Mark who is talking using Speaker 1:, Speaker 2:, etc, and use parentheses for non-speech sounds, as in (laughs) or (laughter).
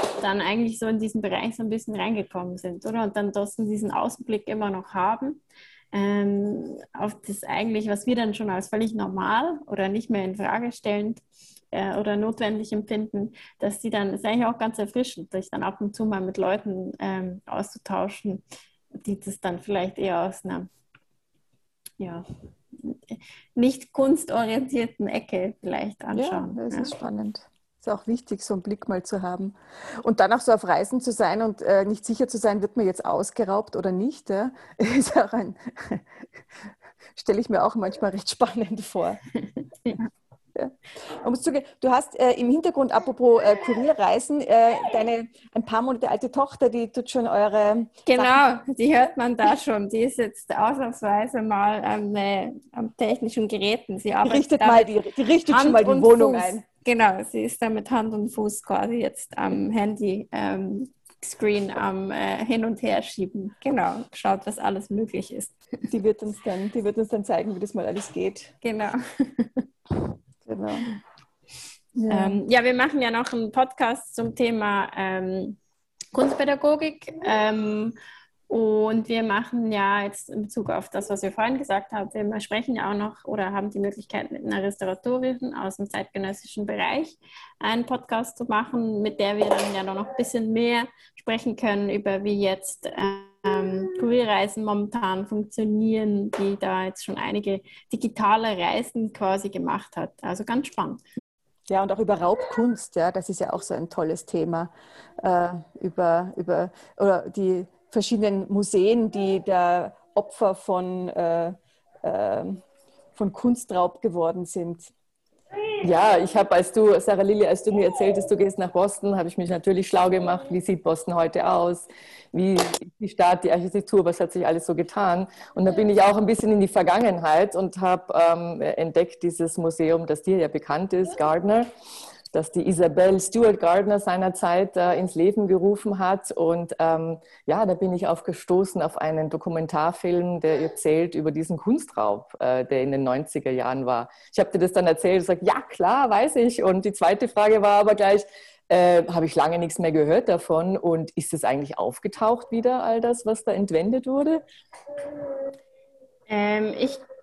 Speaker 1: dann eigentlich so in diesen Bereich so ein bisschen reingekommen sind, oder? Und dann trotzdem diesen Außenblick immer noch haben ähm, auf das eigentlich, was wir dann schon als völlig normal oder nicht mehr in Frage stellend äh, oder notwendig empfinden, dass die dann, ist eigentlich auch ganz erfrischend, sich dann ab und zu mal mit Leuten ähm, auszutauschen, die das dann vielleicht eher aus einer ja, nicht kunstorientierten Ecke vielleicht anschauen.
Speaker 2: Ja, das ist spannend ist auch wichtig, so einen Blick mal zu haben. Und dann auch so auf Reisen zu sein und äh, nicht sicher zu sein, wird mir jetzt ausgeraubt oder nicht, ja? (laughs) ist auch ein, (laughs) stelle ich mir auch manchmal recht spannend vor. (laughs) Ja. Du hast äh, im Hintergrund, apropos äh, Kurierreisen, äh, deine ein paar Monate alte Tochter, die tut schon eure.
Speaker 1: Genau, Sachen. die hört man da schon. Die ist jetzt ausnahmsweise mal am, äh, am technischen Geräten. Sie
Speaker 2: arbeitet die richtet, mal die, die richtet schon mal die Wohnung
Speaker 1: Fuß.
Speaker 2: ein.
Speaker 1: Genau, sie ist da mit Hand und Fuß quasi jetzt am Handy. Ähm, Screen am äh, Hin- und Her schieben. Genau, schaut, was alles möglich ist.
Speaker 2: Die wird uns dann, die wird uns dann zeigen, wie das mal alles geht.
Speaker 1: Genau. (laughs) genau. Ja. Ähm, ja, wir machen ja noch einen Podcast zum Thema ähm, Kunstpädagogik. Ähm, und wir machen ja jetzt in Bezug auf das, was wir vorhin gesagt haben, wir sprechen ja auch noch oder haben die Möglichkeit, mit einer Restauratorin aus dem zeitgenössischen Bereich einen Podcast zu machen, mit der wir dann ja noch ein bisschen mehr sprechen können über, wie jetzt ähm, Kurierreisen momentan funktionieren, die da jetzt schon einige digitale Reisen quasi gemacht hat. Also ganz spannend.
Speaker 2: Ja, und auch über Raubkunst, ja, das ist ja auch so ein tolles Thema. Äh, über, über, oder die verschiedenen Museen, die da Opfer von, äh, äh, von Kunstraub geworden sind.
Speaker 3: Ja, ich habe, als du, Sarah Lilly, als du mir erzähltest, du gehst nach Boston, habe ich mich natürlich schlau gemacht. Wie sieht Boston heute aus? Wie die Stadt, die Architektur, was hat sich alles so getan? Und da bin ich auch ein bisschen in die Vergangenheit und habe ähm, entdeckt dieses Museum, das dir ja bekannt ist, Gardner. Das die Isabel Stewart Gardner seinerzeit äh, ins Leben gerufen hat. Und ähm, ja, da bin ich aufgestoßen auf einen Dokumentarfilm, der erzählt über diesen Kunstraub, äh, der in den 90er Jahren war. Ich habe dir das dann erzählt und gesagt, ja klar, weiß ich. Und die zweite Frage war aber gleich, äh, habe ich lange nichts mehr gehört davon. Und ist es eigentlich aufgetaucht wieder, all das, was da entwendet wurde?
Speaker 1: Ähm, ich